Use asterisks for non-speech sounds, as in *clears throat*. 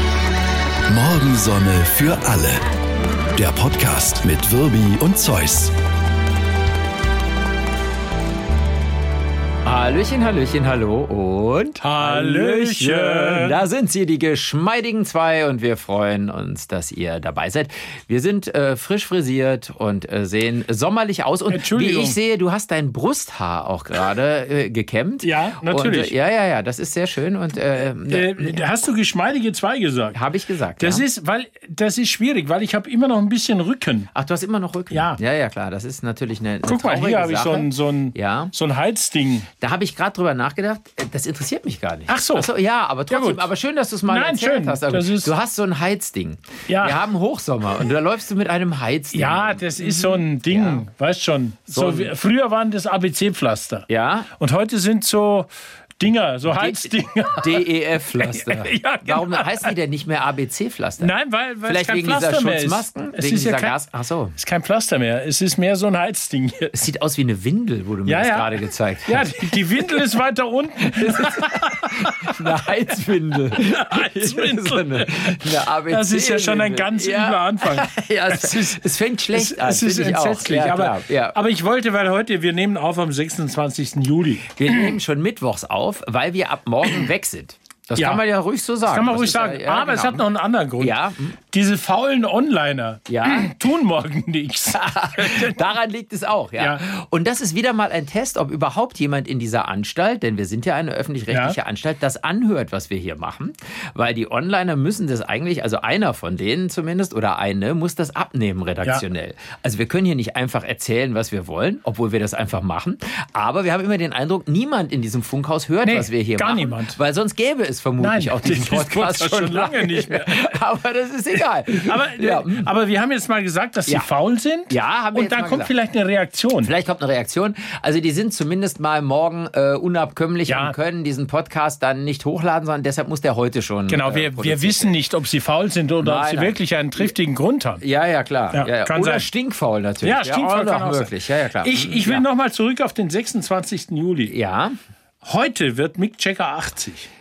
Morgensonne für alle. Der Podcast mit Wirbi und Zeus. Hallöchen, Hallöchen, hallo und Hallöchen. Da sind sie, die geschmeidigen zwei und wir freuen uns, dass ihr dabei seid. Wir sind äh, frisch frisiert und äh, sehen sommerlich aus und wie Entschuldigung. ich sehe, du hast dein Brusthaar auch gerade äh, gekämmt. Ja, natürlich. Und, äh, ja, ja, ja, das ist sehr schön und äh, Äh, da hast du geschmeidige zwei gesagt? habe ich gesagt. Äh, Das ja. ist, weil das ist schwierig, weil ich habe immer noch ein bisschen Rücken. Ach, du hast immer noch Rücken. Ja. ja, ja, klar, das ist natürlich eine, eine Guck mal, traurige hier habe ich Sache. so ein, so ein, Ja. so ein Heizding. Da habe ich gerade drüber nachgedacht, äh, das interessiert mich gar nicht. Ach so. ja, aber trotzdem, gut. aber schön, dass du es mal Nein, erzählt schön. hast. Aber Das ist- du hast so ein Heizding. Ja. Wir haben Hochsommer und da läufst du mit einem Heizding. Ja, das ist so ein Ding, weißt schon. So, Mhm. ein- wie- früher waren das ABC-Pflaster. Ja. Und heute sind so Dinger, so Heizdinger. DEF-Pflaster. *laughs* Ja, genau. E Warum heißen die denn nicht mehr ABC-Pflaster? *laughs* Nein, weil, weil es Vielleicht kein wegen Pflaster dieser mehr Schutzmasken? ist. Es wegen ist ja dieser kein, Gas. Ach so. ist kein Pflaster mehr. Es ist mehr so ein *laughs* Heizding jetzt. Es sieht aus wie eine Windel, wo du mir Ja, das ja. gerade gezeigt Ja, hast. die, die Windel ist weiter unten. Eine *laughs* Heizwindel. Heizwindel. So eine, *laughs* eine ABC Das ist ja schon ein ganz übler Anfang. *laughs* Ja, es, es fängt schlecht an. Es ist Ah, finde ich auch. entsetzlich. Ja, aber, klar. ja. aber ich wollte, weil heute, wir nehmen auf am 26. Juli. *clears throat* Wir nehmen schon mittwochs auf, weil wir ab morgen weg sind. Das Ja. kann man ja ruhig so sagen. Kann man Das ruhig ist sagen. Ja, ja, aber es genau. hat noch einen anderen Grund. Ja. hm. Diese faulen Onliner Ja. *clears throat* tun morgen *laughs* nichts. Daran liegt es auch, ja. Ja. Und das ist wieder mal ein Test, ob überhaupt jemand in dieser Anstalt, denn wir sind ja eine öffentlich-rechtliche Ja. Anstalt, das anhört, was wir hier machen. Weil die Onliner müssen das eigentlich, also einer von denen zumindest oder eine, muss das abnehmen redaktionell. Also wir können hier nicht einfach erzählen, was wir wollen, obwohl wir das einfach machen. Aber wir haben immer den Eindruck, niemand in diesem Funkhaus hört, Nee, was wir hier gar machen. niemand. Weil sonst gäbe es vermutlich Nein, auch diesen *laughs* das ist Podcast schon lange, nicht mehr. *laughs* Aber das ist egal. Aber, äh, ja. aber wir haben jetzt mal gesagt, dass sie Ja. faul sind. Ja, haben wir jetzt Und da mal kommt gesagt. vielleicht eine Reaktion. Vielleicht kommt eine Reaktion. Also die sind zumindest mal morgen äh, unabkömmlich Ja. und können diesen Podcast dann nicht hochladen, sondern deshalb muss der heute schon. genau, äh, wir, wir produziert wissen nicht, ob sie faul sind oder ob Nein, sie nein. wirklich einen triftigen Grund haben. werden. Ja, ja, klar. Ja, Ja, ja. kann Oder sein. stinkfaul natürlich. Ja, stimmt, voll auch kann noch auch sein. möglich. oh, Ja, ja, klar. Ich, ich will ja. nochmal zurück auf den 26. Juli. Ja, Heute wird Mick Checker 80.